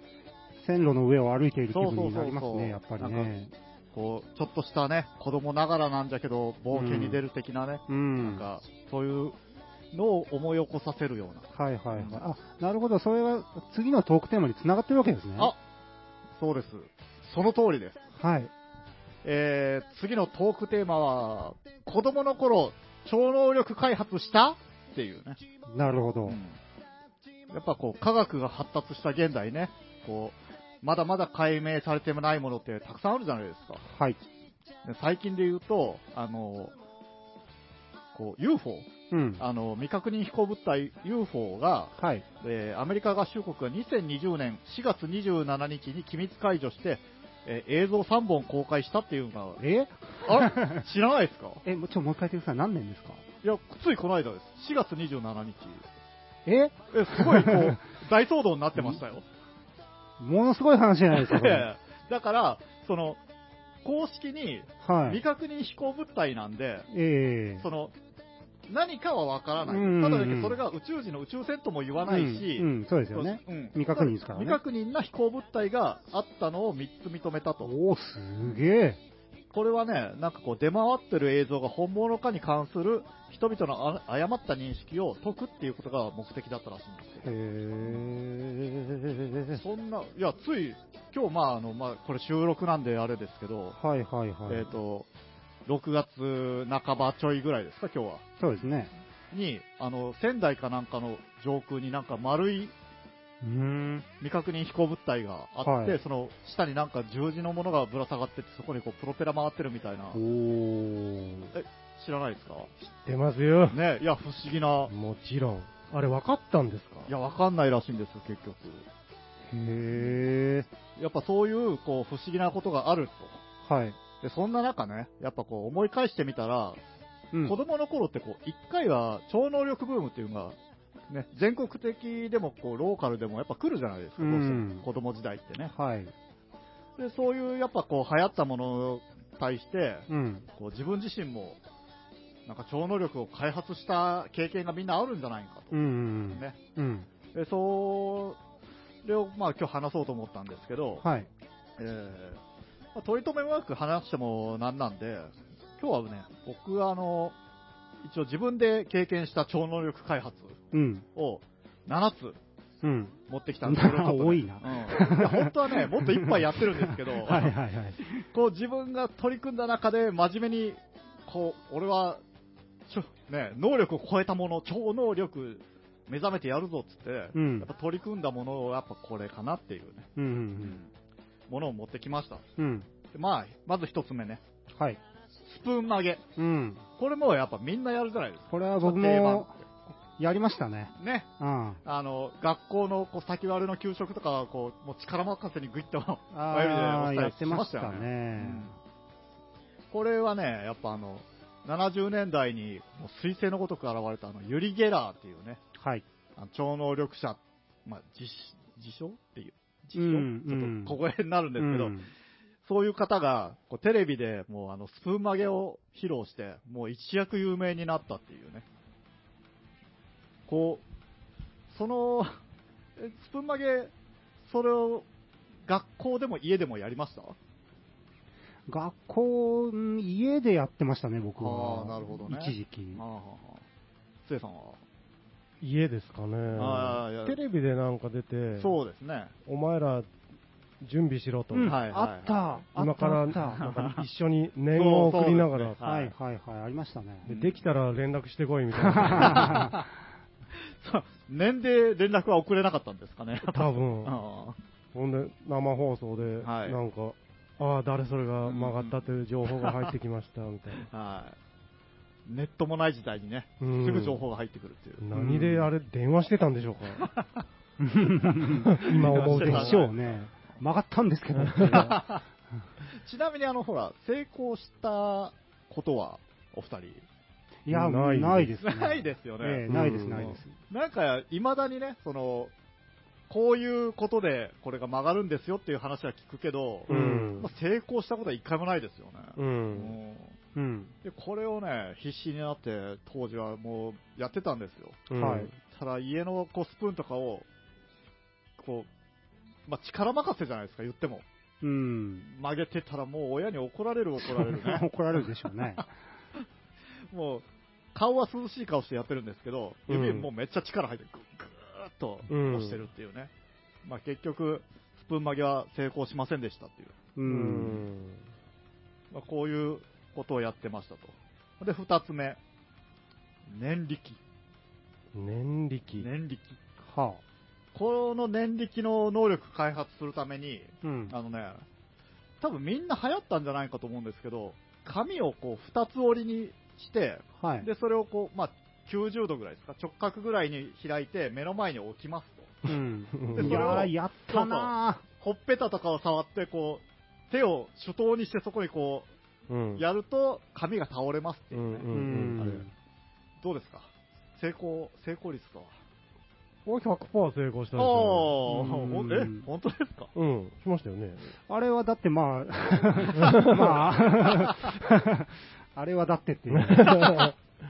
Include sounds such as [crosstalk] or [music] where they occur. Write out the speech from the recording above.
線路の上を歩いている気分そうそうそうそになうりますね、やっぱりね。こう、ちょっとしたね、子供ながらなんじゃけど、冒険に出る的なね、うん。なんか、そういうのを思い起こさせるような。はいはいはい。あ、なるほど。それは次のトークテーマに繋がってるわけですね。あそうです。その通りです。はい。えー、次のトークテーマは、子供の頃、超能力開発したっていうね。なるほど。やっぱこう、科学が発達した現代ね、こう、まだまだ解明されてもないものってたくさんあるじゃないですか。はい。で最近で言うと、あの、こう UFO、うん。あの未確認飛行物体 UFO が、はい。えーアメリカ合衆国が2020年4月27日に機密解除して、えー映像3本公開したっていうのが、えあ [laughs] れ知らないですかえ、もうちょ、もう一回言ってください。何年ですかいや、ついこの間です。4月27日。ええ、すごい [laughs] こう、大騒動になってましたよ。ものすごい話じゃないです [laughs] か、これ。だから、その、公式には未い。確認飛行物体なんで、ええその、何かはわからない。うんただだけどそれが宇宙人の宇宙船とも言わないし、うん、うんそうですよね。うん未確認ですからね未確認な飛行物体があったのを3つ認めたと。おお、すげえ。これはね、なんかこう出回ってる映像が本物かに関する人々のあ誤った認識を解くっていうことが目的だったらしいんですよへえ。そんな、いや、つい、今日、まあ、あの、まあ、これ収録なんであれですけど、はいはいはい。えっ、と、6月半ばちょいぐらいですか、今日は。そうですね。に、あの、仙台かなんかの上空になんか丸いうーん。未確認飛行物体があって、はいその下になんか十字のものがぶら下がってて、そこにこうプロペラ回ってるみたいなお、ー。知らないですか出ますよ。ね、いや、不思議な、もちろん。あれ分かったんですかいや、わかんないらしいんですよ、結局。へえ。やっぱそういう、こう、不思議なことがあるはい。と。で、そんな中ね、やっぱこう、思い返してみたら、うん子。供の頃ってこう、一回は超能力ブームっていうのが、ね、全国的でもこう、ローカルでもやっぱ来るじゃないですか、うんどうしても子供時代ってね。はい。で、そういうやっぱこう、流行ったものに対して、うん。こう、自分自身も、なんか超能力を開発した経験がみんなあるんじゃないかうんうんと。うん。ね。うん。で、それをまあ今日話そうと思ったんですけど、はい。えーまあ、取り留めもなく話してもなんなんで、今日はね、僕はあの、一応自分で経験した超能力開発うん。を7つうん。持ってきたんですけど、ちょっとね [laughs] 多いなうんいや本当はね、もっといっぱいやってるんですけ [laughs] ど、はいはいはい。こう自分が取り組んだ中で真面目に、こう、俺は、ちょね、能力を超えたもの、超能力目覚めてやるぞっつって、うやんっぱ。取り組んだものをやっぱこれかなっていうね、うん。ううんんものを持ってきました。うん。うん。でまあ、まず一つ目ね。はい。スプーン曲げ。うん。これもやっぱみんなやるじゃないですか。これは僕定番もやりましたね。ね。うん。あの、学校のこう先割れの給食とかはこう、もう力任せにグイッとああ、親指でや押ってましたしましたよね。これはね、やっぱあの、70年代にもう彗星のごとく現れたあの、ユリ・ゲラーっていうね、はい。あの超能力者、まあ、自、自称っていう。自称、うんうんちょっと小声になるんですけど、うんそういう方が、こうテレビでもうあの、スプーン曲げを披露して、もう一躍有名になったっていうね。こう、その、えスプーン曲げ、それを学校でも家でもやりました学校、うん家でやってましたね、僕は。あーなるほどね一時期あ。あ、つえさんは。家ですあかーいねや。テレビでなんか出て、そうですね。 [laughs] お前ら準備しろと。うん、はいはいあった。あ今ったかあらっなんた。か一緒に念を送りながそうそうらですねはいはいはい、ありましたね。で、うんできたら連絡してこいみたいな。 [laughs] そう年で連絡は遅れなかったんですかね。 [laughs] 多う分。んほんで、生放送で、はいなんか、ああ、誰それが曲がったという情報が入ってきました、みたいな。はい。ネットもない時代にね、うんすぐ情報が入ってくるっていう。何であれ、電話してたんでしょう [laughs] か。 [laughs] 今思うで電話ししてたょうね。曲がったんですけ [laughs] ど。はちなみにあの、ほら、成功したことは、お二人。いや、ないないですね。ないですよねええないです、うんないです。なんか、未だにね、その、こういうことでこれが曲がるんですよっていう話は聞くけど、うんまあ、成功したことは一回もないですよね。うん。うんうん。でこれをね、必死になって、当時はもうやってたんですよ。うんはいただ家のこうスプーンとかを、こう、まあ、力任せじゃないですか、言っても。うん。曲げてたらもう親に怒られる怒られる [laughs] ね。怒られるでしょう [laughs] ね。もう、顔は涼しい顔してやってるんですけど、うん指もうめっちゃ力入って、ぐぐーっと押してるっていうね。まあ、結局、スプーン曲げは成功しませんでしたっていう。う。うんん。まあ、こういうことをやってましたと。で、二つ目。念力。念力。念力。はあ。この念力の能力開発するために、うん。あのね、多分みんな流行ったんじゃないかと思うんですけど、紙をこう二つ折りにして、はい。で、それをこう、まあ、90度ぐらいですか、直角ぐらいに開いて、目の前に置きますと。うん。でいそれやをー、やったなほっぺたとかを触って、こう、手を手刀にしてそこにこうんう、やると、紙が倒れますってういんううね。ーうんうんん。どうですか成功、成功率か。これ100%成功しああたんですようー、んほんえ、本当ですかね。うん、しましたよね。あれはだってまあ、 [laughs] まあ、 [laughs] あれはだってって [laughs] いう。